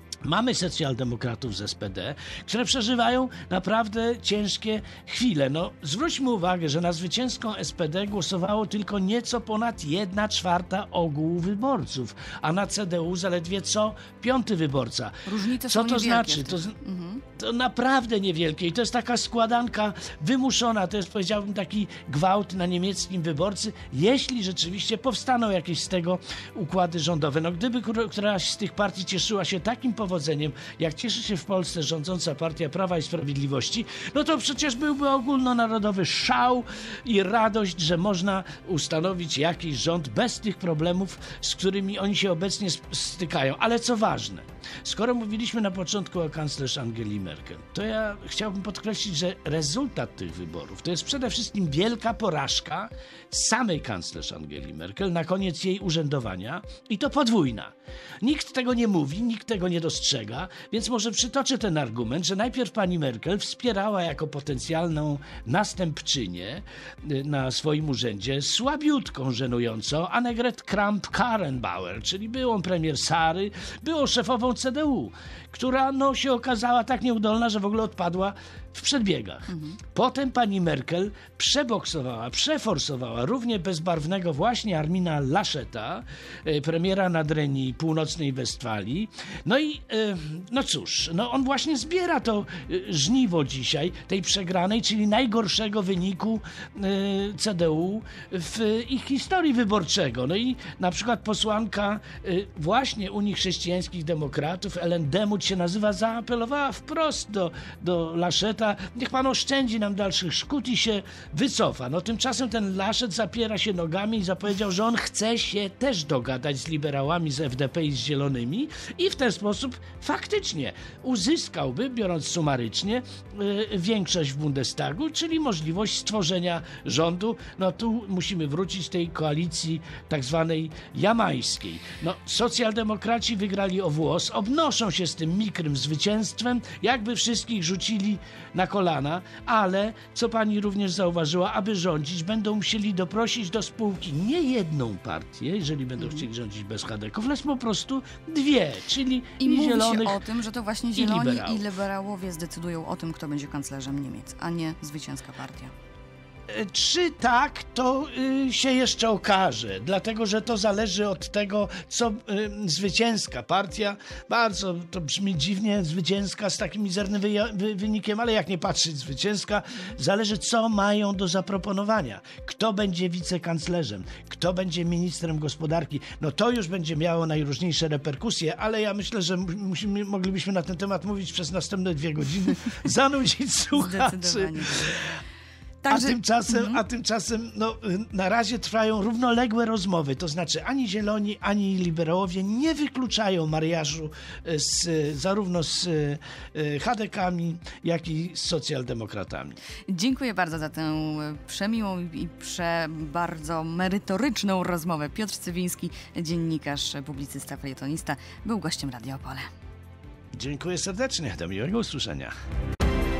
Mamy socjaldemokratów z SPD, które przeżywają naprawdę ciężkie chwile. No, zwróćmy uwagę, że na zwycięską SPD głosowało tylko nieco ponad 1 czwarta ogółu wyborców, a na CDU zaledwie co piąty wyborca. Różnice Co to znaczy? To, z- to naprawdę niewielkie i to jest taka składanka wymuszona, to jest powiedziałbym taki gwałt na niemieckim wyborcy, jeśli rzeczywiście powstaną jakieś z tego układy rządowe. No gdyby któr- któraś z tych partii cieszyła się takim powodzeniem, jak cieszy się w Polsce rządząca partia Prawa i Sprawiedliwości, no to przecież byłby ogólnonarodowy szał i radość, że można ustanowić jakiś rząd bez tych problemów, z którymi oni się obecnie stykają. Ale co ważne, skoro mówiliśmy na początku o kanclerz Angeli Merkel, to ja chciałbym podkreślić, że rezultat tych wyborów to jest przede wszystkim wielka porażka samej kanclerz Angeli Merkel na koniec jej urzędowania i to podwójna. Nikt tego nie mówi, nikt tego nie dostrzega, więc może przytoczę ten argument, że najpierw pani Merkel wspierała jako potencjalną następczynię y, na swoim urzędzie słabiutką, żenującą Annegret Kramp-Karrenbauer, czyli byłą premier Sary, byłą szefową CDU, która no, się okazała tak nieudolna, że w ogóle odpadła w przedbiegach. Potem pani Merkel przeboksowała, przeforsowała równie bezbarwnego właśnie Armina Lascheta, e, premiera Nadrenii Północnej Westfalii. No i e, no cóż, no on właśnie zbiera to e, żniwo dzisiaj tej przegranej, czyli najgorszego wyniku CDU w ich historii wyborczego. No i na przykład posłanka właśnie Unii Chrześcijańskich Demokratów, Ellen Się nazywa, zaapelowała wprost do, do Laszeta, niech pan oszczędzi nam dalszych szkód i się wycofa. No tymczasem ten Laszet zapiera się nogami i zapowiedział, że on chce się też dogadać z liberałami z FDP i z Zielonymi i w ten sposób faktycznie uzyskałby, biorąc sumarycznie, y, większość w Bundestagu, czyli możliwość stworzenia rządu. No tu musimy wrócić tej koalicji tak zwanej jamańskiej. No socjaldemokraci wygrali o włos, obnoszą się z tym mikrym zwycięstwem, jakby wszystkich rzucili na kolana, ale co pani również zauważyła, aby rządzić, będą musieli doprosić do spółki nie jedną partię, jeżeli będą chcieli rządzić bez chadeków, lecz po prostu dwie, czyli I, i, mówi zielonych. się o tym, że to właśnie zieloni i, liberałów. liberałowie zdecydują o tym, kto będzie kanclerzem Niemiec, a nie zwycięska partia. Czy tak, to y, się jeszcze okaże, dlatego że to zależy od tego, co y, zwycięska partia, bardzo to brzmi dziwnie, zwycięska z takim mizernym wynikiem, ale jak nie patrzeć, zwycięska, zależy co mają do zaproponowania. Kto będzie wicekanclerzem, kto będzie ministrem gospodarki, no to już będzie miało najróżniejsze reperkusje, ale ja myślę, że mu- musimy, moglibyśmy na ten temat mówić przez następne dwie godziny, zanudzić słuchaczy. Zdecydowanie. A Także- tymczasem, a tymczasem no, na razie trwają równoległe rozmowy, to znaczy ani Zieloni, ani liberałowie nie wykluczają mariażu y, z, zarówno z y, HDK-ami, jak i z socjaldemokratami. Dziękuję bardzo za tę e, przemiłą i prze bardzo merytoryczną rozmowę. Piotr Cywiński, dziennikarz, publicysta, felietonista, był gościem Radio Opole. Dziękuję serdecznie, do miłego usłyszenia.